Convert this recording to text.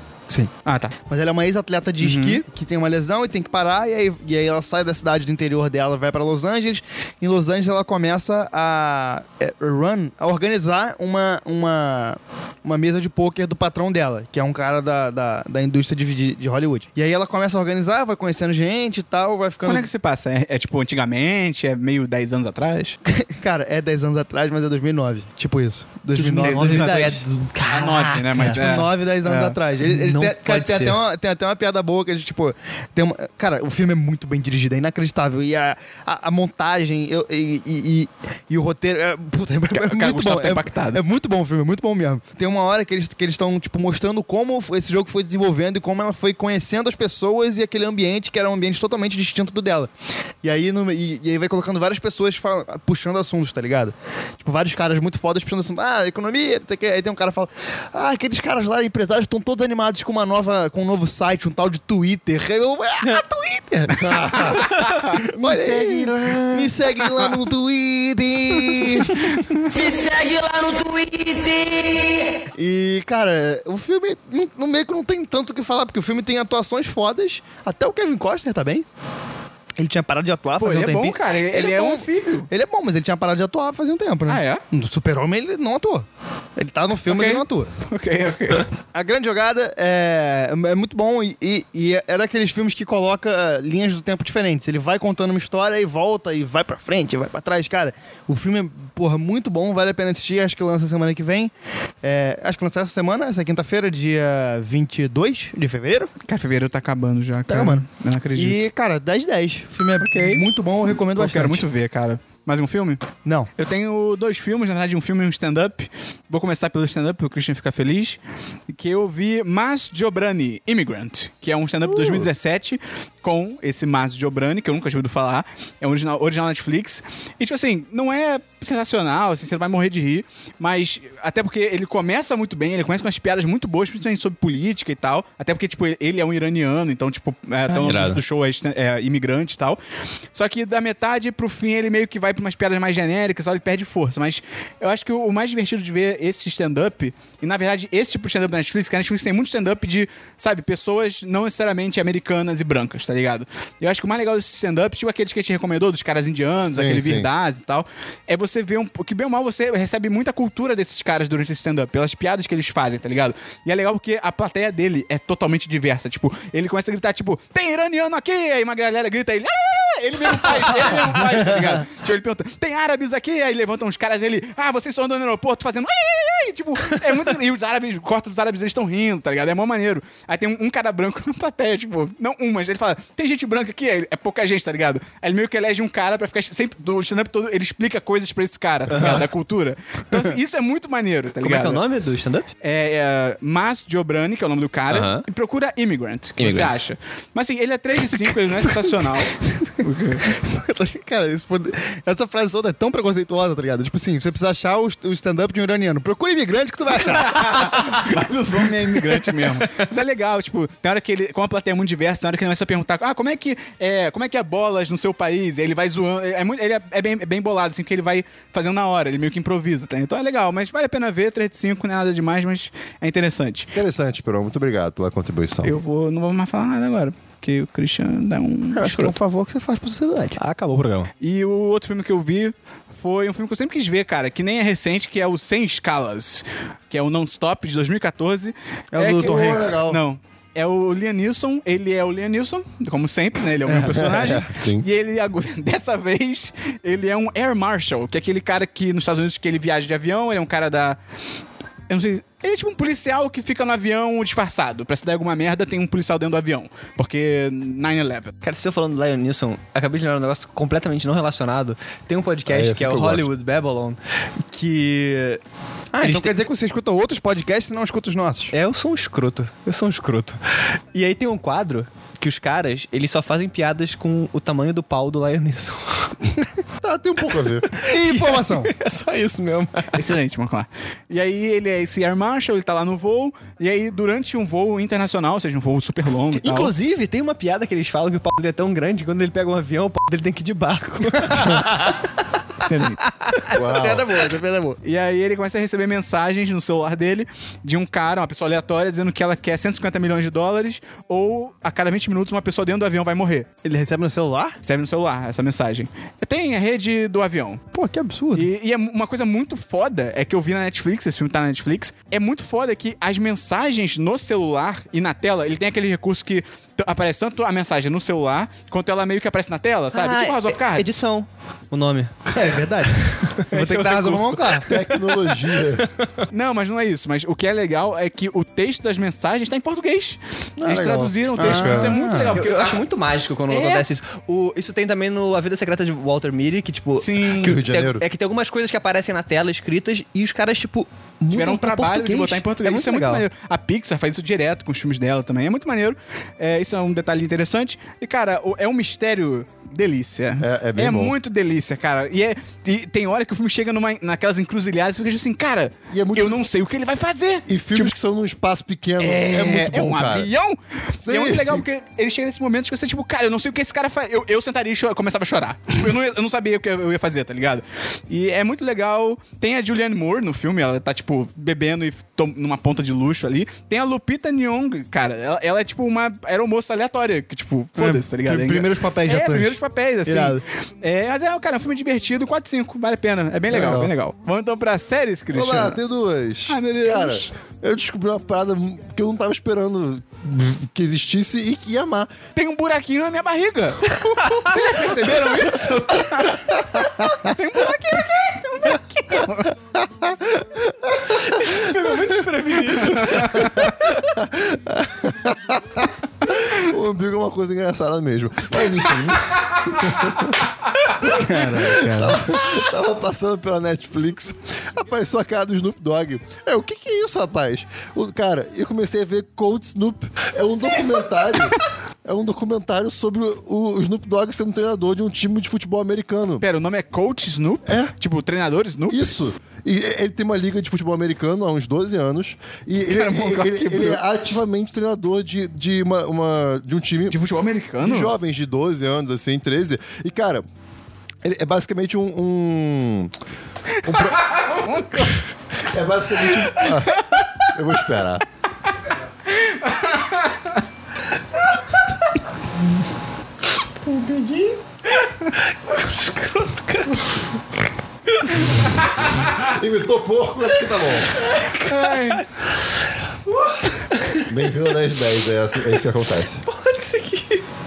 Sim. Ah, tá. Mas ela é uma ex-atleta de esqui que tem uma lesão e tem que parar. E aí, e aí ela sai da cidade do interior dela, vai pra Los Angeles. Em Los Angeles, ela começa a é, run, a organizar uma, uma, uma mesa de pôquer do patrão dela, que é um cara da, da, da indústria de, de, de Hollywood. E aí ela começa a organizar, vai conhecendo gente e tal, vai ficando. Quando é que se passa? É, é, tipo antigamente? É meio 10 anos atrás? Cara, é 10 anos atrás, mas é 2009. Tipo isso. 2009, É 2010. Anote, né? Mas é. 9, 10 Tipo, anos É. atrás. Ele, ele Não tem, cara, pode tem ser. até uma, tem até uma piada boa que ele, tipo. Tem uma- cara, o filme é muito bem dirigido, é inacreditável. E a, a, a montagem eu- e, e- e- e o roteiro. É, puta, é, é cara, o muito Gustavo bom. tá é, impactado. é muito bom o filme, é muito bom mesmo. Tem uma hora que eles que eles estão, tipo, mostrando como esse jogo foi desenvolvendo e como ela foi conhecendo as pessoas e aquele ambiente que era um ambiente totalmente distinto do dela. E aí, no- e, e aí vai colocando várias pessoas fal- puxando assuntos, tá ligado? Tipo, vários caras muito fodas puxando assunto. Ah, economia, não sei o quê. aí tem um cara que fala, ah, aqueles caras lá, empresários, estão todos animados com uma nova, com um novo site, um tal de Twitter. Aí eu, ah, Twitter! Me segue lá. Me segue lá no Twitter. Me E segue lá no Twitter. E, cara, o filme não- no meio que não tem tanto o que falar, porque o filme tem atuações fodas. Até o Kevin Costner tá bem. Ele tinha parado de atuar fazia ele um é tempinho. bom, cara. Ele- ele é um anfíbio. Ele é bom, mas ele tinha parado de atuar fazia um tempo, né? Ah, é? No Super-Homem ele não atua. Ele tá no filme, mas Ok. ele não atua. Ok, ok. A Grande Jogada é, é muito bom e, e- e é daqueles filmes que coloca ah, linhas do tempo diferentes. Ele vai contando uma história e volta, e vai pra frente, e vai pra trás. Cara, o filme é, porra, muito bom, vale a pena assistir. Acho que lança semana que vem. É, acho que lança essa semana, essa quinta-feira, dia 22 de fevereiro. Cara, fevereiro tá acabando já, cara. acabando. Eu não acredito. E, cara, 10 de 10. O filme é Ok. muito bom, eu recomendo Eu bastante. quero muito ver, cara. Mais um filme? Não. Eu tenho dois filmes, na verdade, um filme e um stand-up. Vou começar pelo stand-up, pro Christian ficar feliz. Que eu vi Mas Jobrani, Immigrant, que é um stand-up de 2017 com esse Mas Jobrani, que eu nunca tinha ouvido falar. É um original, original Netflix. E, tipo assim, não é sensacional, assim, você vai morrer de rir, mas até porque ele começa muito bem, ele começa com umas piadas muito boas, principalmente sobre política e tal. Até porque, tipo, ele é um iraniano, então, tipo, é, tão no irado. do show é, estan- é, imigrante e tal. Só que da metade pro fim ele meio que vai pra umas piadas mais genéricas, só ele perde força. Mas eu acho que o o mais divertido de ver esse stand-up, e na verdade esse tipo de stand-up da Netflix, que a Netflix tem muito stand-up de, sabe, pessoas não necessariamente americanas e brancas, tá ligado? Eu acho que o mais legal desse stand-up, tipo aqueles que a gente recomendou, dos caras indianos, Sim, aquele sim. Virdar jazz e tal, é você ver um. Que bem ou mal você recebe muita cultura desses caras durante esse stand-up, pelas piadas que eles fazem, tá ligado? E é legal porque a plateia dele é totalmente diversa. Tipo, ele começa a gritar, tipo, tem iraniano aqui! Aí uma galera grita, ele. "Ah!" Ele mesmo faz, ele mesmo faz, tá ligado? Tipo, ele pergunta, tem árabes aqui? Aí levantam uns caras, ele, ah, vocês estão andando no aeroporto fazendo. "Ah!" E, tipo, é muito. E os árabes, corta dos árabes, eles estão rindo, tá ligado? É mó maneiro. Aí tem um, um cara branco na plateia, tipo, não um, mas ele fala, tem gente branca aqui? Aí ele, É pouca gente, tá ligado? Aí ele meio que elege um cara pra ficar sempre, do stand-up todo, ele explica coisas pra esse cara, tá ligado? Da cultura. Então, assim, isso é muito maneiro, tá Como é ligado? que é o nome do stand-up? É, é Mas Jobrani, que é o nome do cara, Aham. e procura Immigrant, que você Immigrant. acha. Mas assim, ele é 3 de 5, ele não é sensacional. assim, Cara, isso foi- essa frase toda é tão preconceituosa, tá ligado? Tipo assim, você precisa achar o o stand-up de um iraniano. Procura imigrante que tu vai achar. Mas o nome é imigrante mesmo. Mas é legal, tipo, tem hora que ele, como a plateia é muito diversa, tem hora que ele começa a perguntar, ah, como é que é, como é, que é bolas no seu país? E aí ele vai zoando, é, é muito- ele é, é bem, é bem bolado, assim, que ele vai fazendo na hora, ele meio que improvisa, tá? Então é legal, mas vale a pena ver, 3 de 5, não é nada demais, mas é interessante. Interessante, Peron. Muito obrigado pela contribuição. Eu vou, não vou mais falar nada agora, porque o Christian dá um... escroto. favor que você faz pra sociedade. Ah, acabou o programa. E o outro filme que eu vi foi um filme que eu sempre quis ver, cara, que nem é recente, que é o Sem Escalas, que é o Non-Stop de 2014. É o do que- Tom Hanks. legal. Não. É o Liam Neeson, ele é o Liam Neeson, como sempre, né? Ele é o mesmo personagem. sim. E ele, agu- dessa vez, ele é um Air Marshal, que é aquele cara que nos Estados Unidos que ele viaja de avião, ele é um cara da. Eu não sei. Ele é tipo um policial que fica no avião disfarçado. Pra se dar alguma merda, tem um policial dentro do avião. Porque 9-11. Cara, se eu falando do Lion Neeson, acabei de lembrar um negócio completamente não relacionado. Tem um É podcast esse que é que o eu gosto. Hollywood Babylon, que. Ah, Eles então têm- quer dizer que você escuta outros podcasts e não escuta os nossos. É, eu sou um escroto. Eu sou um escroto. E aí tem um quadro que os caras, eles só fazem piadas com o tamanho do pau do Lion Neeson. Tá, tem um pouco a ver. E informação. É só isso mesmo. Excelente, Macó. E aí ele é esse Air Marshal, ele tá lá no voo, e aí durante um voo internacional, ou seja, um voo super longo e tal. Inclusive, tem uma piada que eles falam que o pau dele é tão grande que quando ele pega um avião, o pau dele tem que ir de barco. Excelente. Essa piada é boa, essa piada é boa. E aí ele começa a receber mensagens no celular dele de um cara, uma pessoa aleatória, dizendo que ela quer 150 milhões de dólares, ou a cada 20 minutos uma pessoa dentro do avião vai morrer. Ele recebe no celular? Recebe no celular essa mensagem. Tem a rede do avião. Pô, que absurdo. E, e é mu- uma coisa muito foda é que eu vi na Netflix, esse filme tá na Netflix, é muito foda que as mensagens no celular e na tela, ele tem aquele recurso que t- aparece tanto Ah, Tipo é, Ah, é, a mensagem no celular, quanto ela meio que aparece na tela, sabe? tipo o House of Cards. Edição. O nome. É verdade. Eu vou Esse ter é que o dar razão pra recurso. Monclar. Tecnologia. Não, mas não é isso. Mas o que é legal é que o texto das mensagens tá em português. Eles legal. traduziram o texto. Ah. isso é muito legal. Eu, Porque eu acho muito mágico quando É. acontece isso. O- isso tem também no A Vida Secreta de Walter Mitty, que tipo... Sim. que Rio de tem- Janeiro. é que tem algumas coisas que aparecem na tela escritas e os caras, tipo, mudam tiveram um pra trabalho de português. botar em português. É muito isso é legal. muito maneiro. A Pixar faz isso direto com os filmes dela também. É muito maneiro. É, isso é um detalhe interessante. E, cara, o- é um mistério delícia. É- é bem bom. muito delícia, cara. E, é- e tem hora que o filme chega numa, naquelas encruzilhadas e fica tipo assim, cara, E é muito- eu não sei o que ele vai fazer. E filmes que são num espaço pequeno. É, muito bom, é um cara. avião. E Sim. é muito legal porque ele chega nesses momentos que você, tipo, cara, eu não sei o que esse cara faz. Eu, eu sentaria e cho- começava a chorar. Tipo, Eu não, ia- eu não sabia o que eu ia fazer, tá ligado? E é muito legal. Tem a Julianne Moore no filme, ela tá, tipo, bebendo e tom- numa ponta de luxo ali. Tem a Lupita Nyong, cara. Ela, ela é, tipo, uma aeromoça aleatória, que, tipo, foda-se, tá ligado? pri- primeiros papéis de é, atores. primeiros papéis, assim. Irado. É, mas é, cara, é um filme divertido, 4-5, vale a pena. É bem legal, Legal. bem legal. Vamos então pra séries, Christian. Olá, tem duas. Ai, meu Deus. Cara, eu descobri uma parada que eu não tava esperando que existisse e que ia amar. tem um buraquinho na minha barriga. Vocês já perceberam isso? tem um buraquinho aqui, tem um buraquinho. Isso pegou muito desprevenido. O umbigo é uma coisa engraçada mesmo. Mas enfim, Caralho, cara. tava passando pela Netflix, apareceu a cara do Snoop Dogg. É, o que que é isso, rapaz? O, cara, eu comecei a ver Cold Snoop. É um documentário. É um documentário sobre o, o Snoop Dogg sendo treinador de um time de futebol americano. Pera, o nome é Coach Snoop? É. Tipo, treinador Snoop? Isso. E ele tem uma liga de futebol americano há uns 12 anos. E ele, Monclar ele- quebrou. ele é ativamente treinador de, de, uma, uma- de um time De de, futebol americano? jovens de 12 anos, assim, 13. E, cara, ele é basicamente um. um- um pro- é basicamente um. Ah, eu vou esperar. Imitou porco, é porque tá bom. Ai, Bem-vindo a 10 10, é, assim- é isso que acontece. Pode seguir.